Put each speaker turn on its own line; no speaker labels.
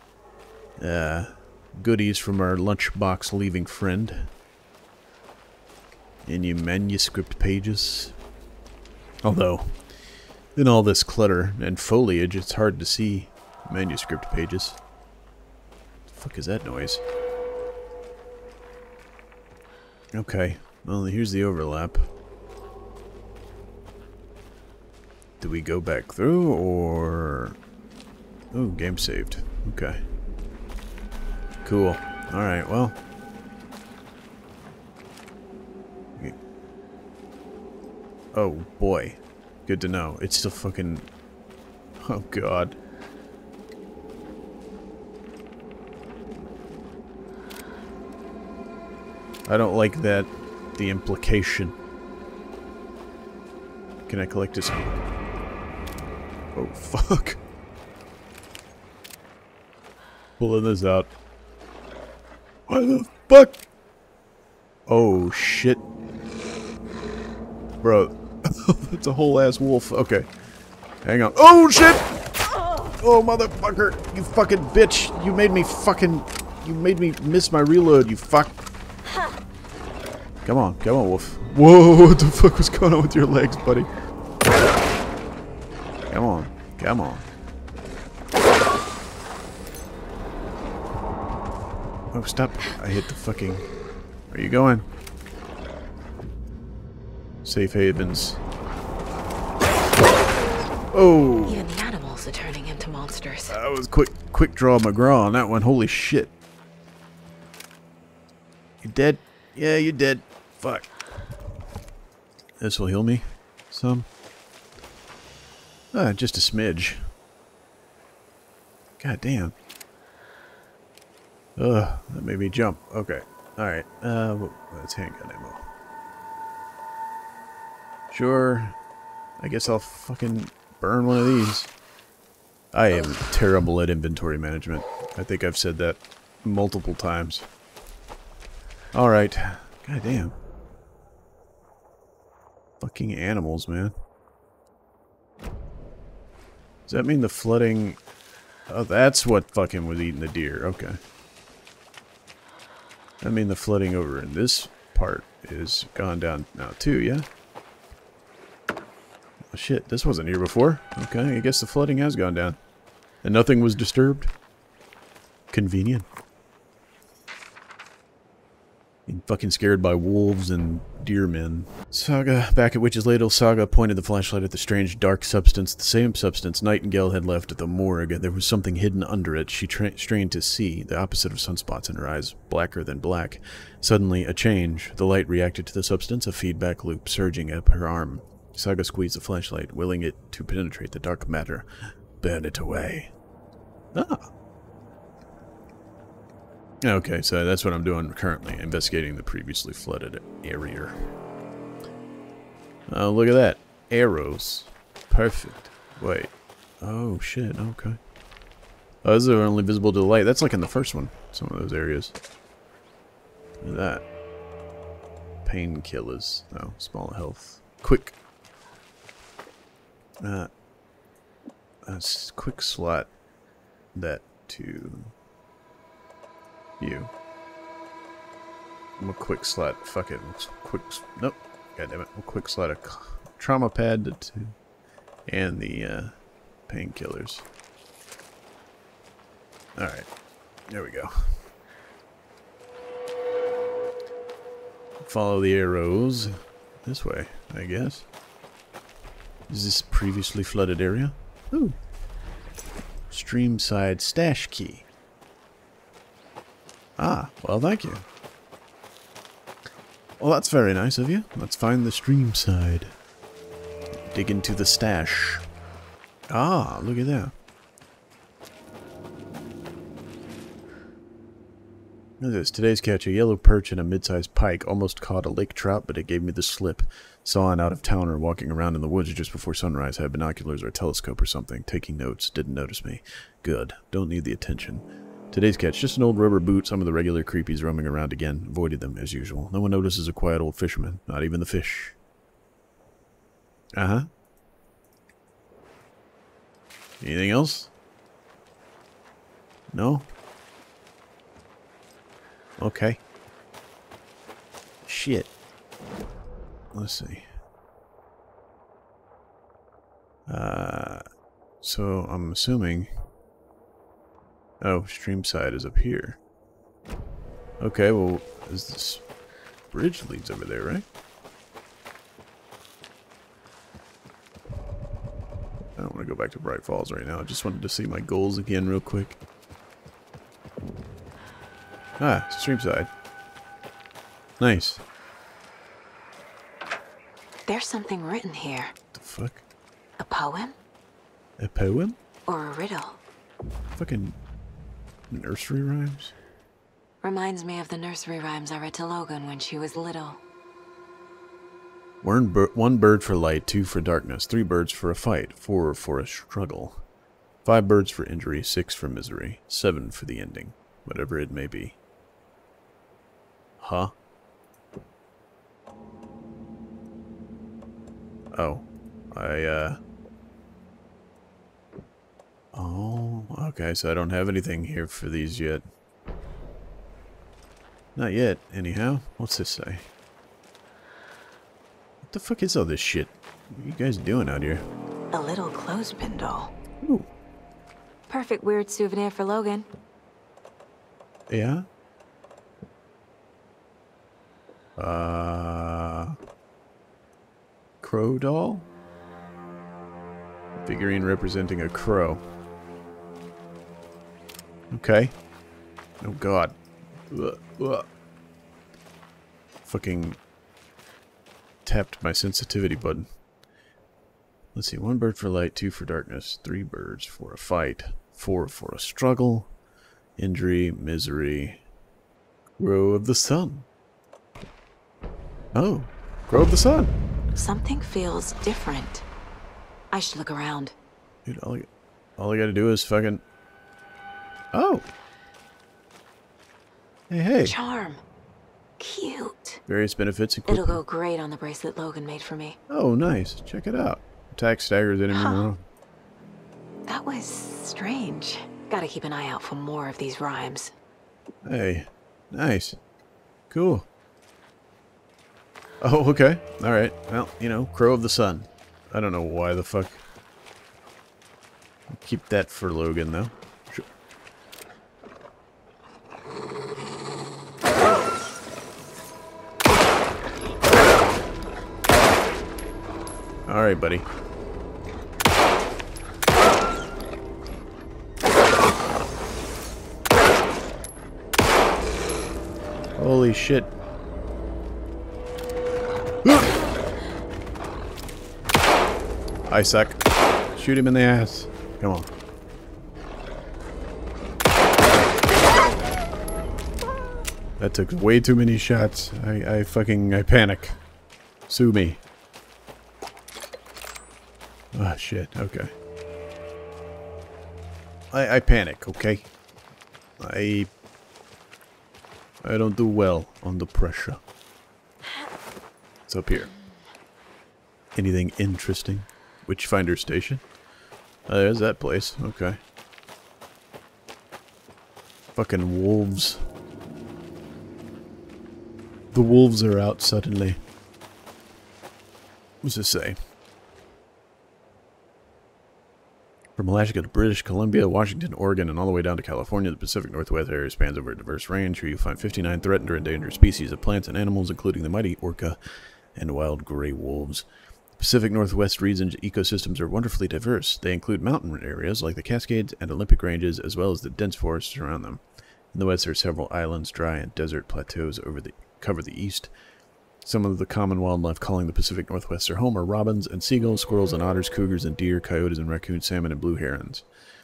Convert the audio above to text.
uh, goodies from our lunchbox leaving friend. Any manuscript pages. Although, in all this clutter and foliage, it's hard to see manuscript pages. The fuck is that noise? Okay, well, here's the overlap. Do we go back through or... Oh, game saved. Okay. Cool. Alright, well. Oh, boy. Good to know. It's still fucking... Oh, God. I don't like that. The implication. Can I collect this? Oh, fuck. Pulling this out. Why the fuck? Oh, shit. Bro, it's a whole ass wolf. Okay. Hang on. Oh, shit! Oh, motherfucker. You fucking bitch. You made me fucking... You made me miss my reload, you fuck. Come on. Come on, wolf. Whoa, what the fuck was going on with your legs, buddy? Come on. Come on. Oh, stop. I hit the fucking... Where are you going? Safe havens. Oh!
Even the animals are turning into monsters.
That was quick, quick draw McGraw on that one. Holy shit. You dead? Yeah, you dead. Fuck. This will heal me. Some. Ah, just a smidge. God damn. Ugh, that made me jump. Okay. Alright. Uh, that's handgun ammo. Sure. I guess I'll fucking burn one of these. I am terrible at inventory management. I think I've said that multiple times. Alright. God damn. Fucking animals, man. Does that mean the flooding... Oh, that's what fucking was eating the deer. Okay. I mean the flooding over in this part is gone down now too, yeah? Oh, shit, this wasn't here before. Okay, I guess the flooding has gone down. And nothing was disturbed? Convenient. Fucking scared by wolves and deer men. Saga, back at Witch's Ladle, Saga pointed the flashlight at the strange dark substance, the same substance Nightingale had left at the morgue. There was something hidden under it. She strained to see, the opposite of sunspots in her eyes, blacker than black. Suddenly, a change. The light reacted to the substance, a feedback loop surging up her arm. Saga squeezed the flashlight, willing it to penetrate the dark matter. Burn it away. Ah. Okay, so that's what I'm doing currently, investigating the previously flooded area. Oh, look at that. Arrows. Perfect. Wait. Oh, shit, okay. Those are only visible to the light. That's like in the first one, some of those areas. Look at that. Painkillers. Oh, small health. Quick. Uh, a quick slot that to you. We'll quick slot. Fuck it. Quick. Nope. God damn it. We'll quick slot a trauma pad to, and the uh, painkillers. All right. There we go. Follow the arrows this way, I guess. Is this previously flooded area? Ooh. Streamside stash key. Ah, well thank you. Well that's very nice of you. Let's find the stream side. Dig into the stash. Ah, look at that. Look at this. Today's catch, a yellow perch and a mid-sized pike. Almost caught a lake trout, but it gave me the slip. Saw an out-of-towner walking around in the woods just before sunrise. Had binoculars or a telescope or something. Taking notes. Didn't notice me. Good. Don't need the attention. Today's catch, just an old rubber boot, some of the regular creepies roaming around again. Avoided them, as usual. No one notices a quiet old fisherman. Not even the fish. Uh-huh. Anything else? No? Okay. Shit. Let's see. Uh, so I'm assuming... Oh, stream side is up here. Okay, well, is this bridge leads over there, right? I don't want to go back to Bright Falls right now. I just wanted to see my goals again real quick. Ah, Streamside. Nice.
There's something written here.
The fuck?
A poem?
A poem?
Or a riddle?
Fucking nursery rhymes?
Reminds me of the nursery rhymes I read to Logan when she was little.
One, bir one bird for light, two for darkness, three birds for a fight, four for a struggle, five birds for injury, six for misery, seven for the ending, whatever it may be. Huh? Oh. I, uh... Oh, okay, so I don't have anything here for these yet. Not yet, anyhow. What's this say? What the fuck is all this shit? What are you guys doing out here?
A little clothespin doll.
Ooh.
Perfect weird souvenir for Logan.
Yeah? Uh... Crow doll? Figurine representing a crow. Okay. Oh god. Ugh, ugh. Fucking tapped my sensitivity button. Let's see, one bird for light, two for darkness, three birds for a fight, four for a struggle, injury, misery, crow of the sun. Oh, crow of the sun.
Something feels different. I should look around.
Dude, all I, all I gotta do is fucking... Oh! Hey, hey.
Charm. Cute.
Various benefits
It'll go great on the bracelet Logan made for me.
Oh, nice. Check it out. Attack staggers enemy.
Huh. That was strange. Gotta keep an eye out for more of these rhymes.
Hey, nice. Cool. Oh, okay. Alright. Well, you know, Crow of the Sun. I don't know why the fuck. Keep that for Logan, though. Alright, buddy. Holy shit. Isaac. Shoot him in the ass. Come on. That took way too many shots. I, I fucking, I panic. Sue me. Shit. Okay. I, I panic, okay? I... I don't do well under pressure. It's up here. Anything interesting? Witchfinder Station? Oh, there's that place. Okay. Fucking wolves. The wolves are out suddenly. What's this say? From Alaska to British Columbia, Washington, Oregon, and all the way down to California, the Pacific Northwest area spans over a diverse range where you find 59 threatened or endangered species of plants and animals, including the mighty orca and wild gray wolves. The Pacific Northwest region's ecosystems are wonderfully diverse. They include mountain areas like the Cascades and Olympic Ranges, as well as the dense forests around them. In the west, there are several islands, dry and desert plateaus over the cover the east. Some of the common wildlife calling the Pacific Northwest their home are robins and seagulls, squirrels and otters, cougars and deer, coyotes and raccoons, salmon and blue herons.